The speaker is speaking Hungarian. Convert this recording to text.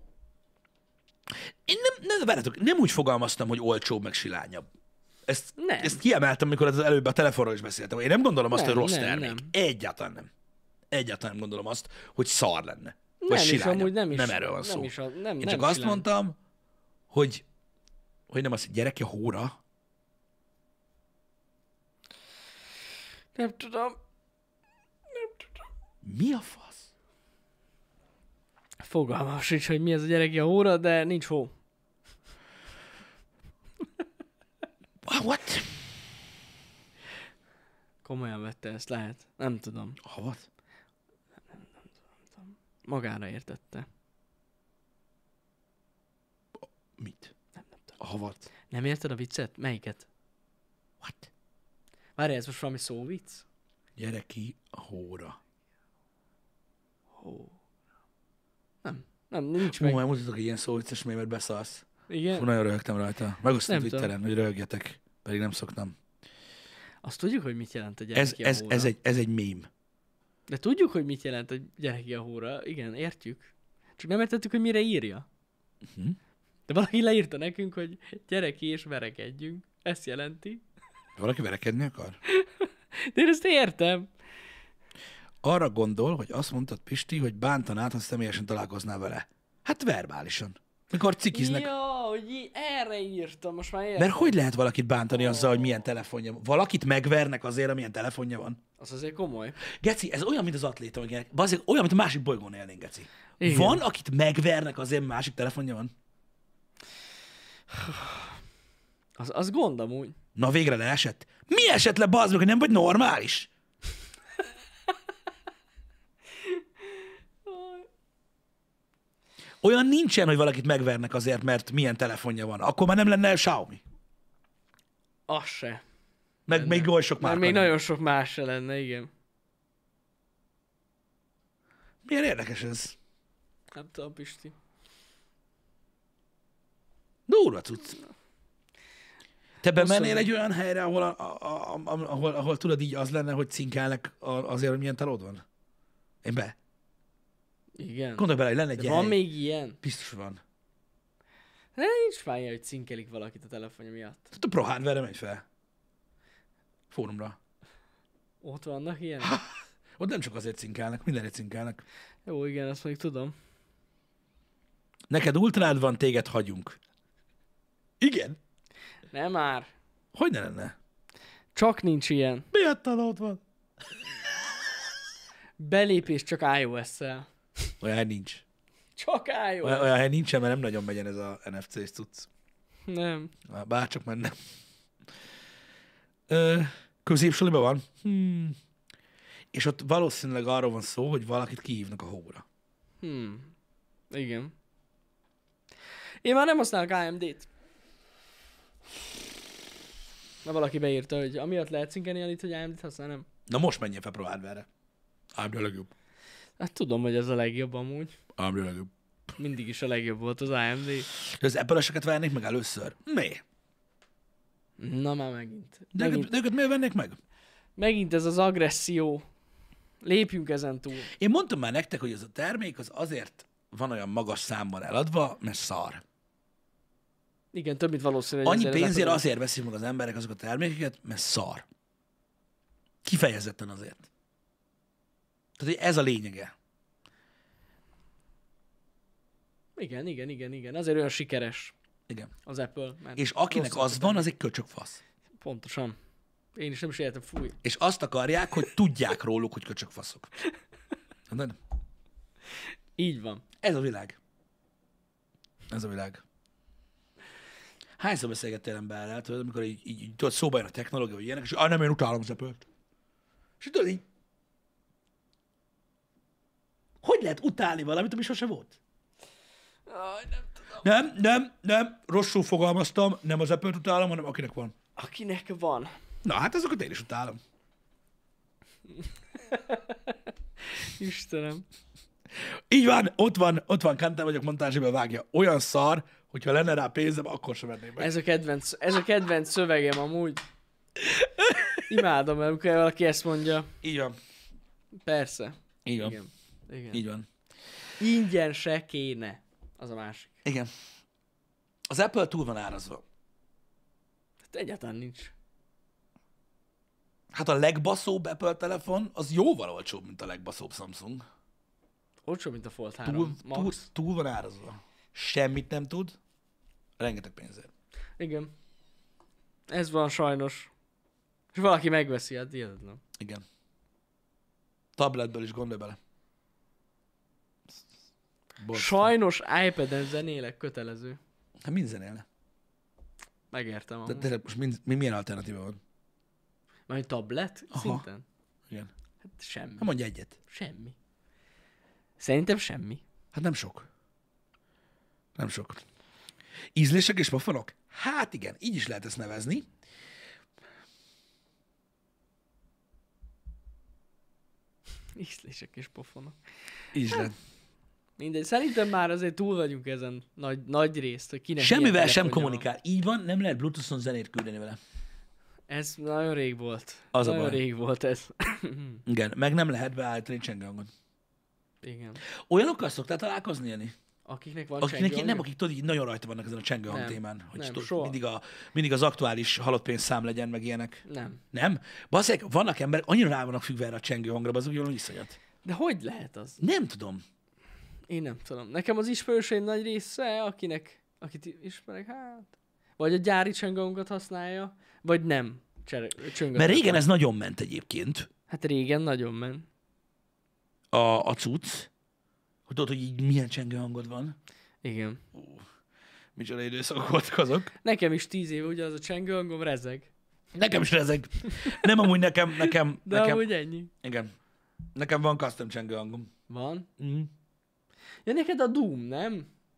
Én nem, nem, várjátok, nem úgy fogalmaztam, hogy olcsóbb, meg silányabb. Ezt, Nem. ezt kiemeltem, mikor az előbb a telefonról is beszéltem. Én nem gondolom azt, Nem, hogy rossz nem, termék. nem. Egyáltalán nem. Egyáltalán nem gondolom azt, hogy szar lenne. Vagy Nem is, silányabb. amúgy nem is. nem erről van szó. Nem is a, nem, Én nem csak azt silányabb. mondtam, hogy, hogy nem az, hogy gyereke hóra, Nem tudom. mi a fasz? Fogalmam sincs, hogy mi ez a gyereki a óra, de nincs hó. Ah, What? Komolyan vette ezt, lehet. Nem tudom. Ah, what? Magára értette. Mit? Ah, what? Nem érted a viccet? Melyiket? What? Várj, ez most valami szóvic? Gyereki hóra. Hó. Nem. Nem, nincs Ó, meg. már mutatok egy ilyen szóvicces mémet, beszarsz. Fú, Igen. nagyon röhögtem rajta. Megosztom Nem tudom. Twitteren, hogy röhögjetek. Pedig nem szoktam. Azt tudjuk, hogy mit jelent a Ez, gyereki ez, a hóra. ez, egy, ez egy mém. De tudjuk, hogy mit jelent a gyereki a hóra. Igen, értjük. Csak nem értettük, hogy mire írja. Mhm. De valaki leírta nekünk, hogy gyereki és verekedjünk. Ezt jelenti. Valaki verekedni akar? De én ezt értem. Arra gondol, hogy azt mondtad Pisti, hogy bántanád, ha személyesen találkoznál vele. Hát verbálisan. Mikor cikiznek. Ja, hogy í- erre írtam, most már értem. Mert hogy lehet valakit bántani azzal, hogy milyen telefonja van? Valakit megvernek azért, amilyen telefonja van? Az azért komoly. Geci, ez olyan, mint az atléta, meg ilyenek. Bazzik, olyan, mint a másik bolygón élnénk, Geci. Igen. Van, akit megvernek azért, mert másik telefonja van? Az, az gond amúgy. Na végre leesett. Mi esett le, bazd meg, hogy nem vagy normális? Olyan nincsen, hogy valakit megvernek azért, mert milyen telefonja van. Akkor már nem lenne Xiaomi. Az se. Meg még oly sok Már márka. még nem. nagyon sok más se lenne, igen. Milyen érdekes ez. Nem tudom, Pisti. Durva cucc. Te bemennél Köszönöm. egy olyan helyre, ahol, a, a, a, a- ahol, ahol tudod így az lenne, hogy cinkelnek a- azért, hogy milyen talód van? Én be. Igen. Gondolj bele, hogy lenne egy De ilyen van hely. még ilyen? Biztos van. De nincs fájja, hogy cinkelik valakit a telefonja miatt. Tehát a ProHardware-re megy fel. Fórumra. Ott vannak ilyen? Ott nem csak azért cinkelnek, mindenért cinkelnek. Jó, igen, azt mondjuk tudom. Neked ultrád van, téged hagyunk. Igen? Nem már. Hogy ne lenne? Csak nincs ilyen. Miért ott van? Belépés csak iOS-szel. Olyan hely nincs. Csak iOS. Olyan, olyan hely nincsen, mert nem nagyon megyen ez a NFC-s cucc. Nem. Már Bárcsak már nem. Ö, középsuliban van. Hmm. És ott valószínűleg arról van szó, hogy valakit kihívnak a hóra. Hmm. Igen. Én már nem használok AMD-t. Na valaki beírta, hogy amiatt lehet szinkeni itt, hogy AMD-t használ, nem? Na most menjen fel ProHardware-re. AMD a legjobb. Hát tudom, hogy ez a legjobb amúgy. AMD a legjobb. Mindig is a legjobb volt az AMD. De az Apple-eseket vennék meg először? Mi? Na már megint. De Megint, őket, de őket miért vennék meg? megint ez az agresszió. Lépjünk ezen túl. Én mondtam már nektek, hogy ez a termék az azért van olyan magas számban eladva, mert szar. Igen, több, mint valószínű. hogy Annyi ezzel pénzért lepadol. azért veszik meg az emberek azokat a termékeket, mert szar. Kifejezetten azért. Tehát, hogy ez a lényege. Igen, igen, igen, igen. Azért olyan sikeres Igen. az Apple. Mert És akinek rosszat az tud van, tenni. az egy köcsökfasz. Pontosan. Én is nem is értem, fúj. És azt akarják, hogy tudják róluk, hogy köcsökfaszok. Tudod? Így van. Ez a világ. Ez a világ. Hányszor beszélgettél emberrel, tudod, amikor így, így, így tudod, szóba jön a technológia, vagy ilyenek, és ah, nem, én utálom az Apple-t. És tudod, így, hogy lehet utálni valamit, ami sose volt? Aj, nem tudom. Nem, nem, nem, rosszul fogalmaztam, nem az Apple-t utálom, hanem akinek van. Akinek van. Na, hát azokat én is utálom. Istenem. Így van, ott van, ott van, Kantán vagyok, montázsiba vágja. Olyan szar, hogyha lenne rá pénzem, akkor sem venném meg. Ez a kedvenc, ez a kedvenc szövegem amúgy. Imádom, amikor valaki ezt mondja. Így van. Persze. Így van. Igen. Igen. Így van. Ingyen se kéne. Az a másik. Igen. Az Apple túl van árazva. Hát egyáltalán nincs. Hát a legbaszóbb Apple telefon, az jóval olcsóbb, mint a legbaszóbb Samsung. Olcsó, mint a Fold 3. Túl, Max. túl, túl van árazva. Semmit nem tud. Rengeteg pénzért. Igen. Ez van sajnos. És valaki megveszi, hát hihetetlen. Igen. Tabletből is gondolj bele. Borzasztó. Sajnos iPad-en zenélek kötelező. Hát mind zenélne. Megértem Tehát amúgy. tényleg most mind, mi, milyen alternatíva van? Majd tablet Aha. szinten? Igen. Hát semmi. Hát mondj egyet. Semmi. Szerintem semmi. Hát nem sok. Nem sok. Ízlések és pofonok? Hát igen, így is lehet ezt nevezni. Ízlések és pofonok. Így is lehet. Mindegy, szerintem már azért túl vagyunk ezen nagy, nagy részt, hogy kinek milyen Semmivel sem telefonja kommunikál. Így van, nem lehet Bluetooth-on zenét küldeni vele. van. Ez nagyon rég volt. Az a nagyon baj. rég volt ez. Igen, meg nem lehet beállítani csengehangot. Igen. Olyanokkal szoktál találkozni, Jani? Akiknek van Akiknek csengő nem, hangja? akik tudod, így nagyon rajta vannak ezen a csengőhang Nem, témán, hogy nem, tudod, soha. mindig, a, mindig az aktuális halott pénzszám legyen, meg ilyenek. Nem. Nem? Baszek, vannak emberek, annyira rá vannak függve erre a csengőhangra, azok jól iszonyat. De hogy lehet az? Nem tudom. Én nem tudom. Nekem az ismerőseim nagy része, akinek, akit ismerek, hát... Vagy a gyári csöngongot használja, vagy nem. Cser- csönget. Mert régen ez nagyon ment egyébként. Hát régen nagyon ment. a, a cucc, hogy tudod, hogy így milyen csengő hangod van. Igen. Micsoda időszakok voltak azok. Nekem is tíz év ugyanaz a csengő hangom rezeg. Nekem is ezek. Nem amúgy nekem, nekem, De nekem. amúgy ennyi. Igen. Nekem van custom csengő hangom. Van. Mm. Ja, neked a Doom, nem?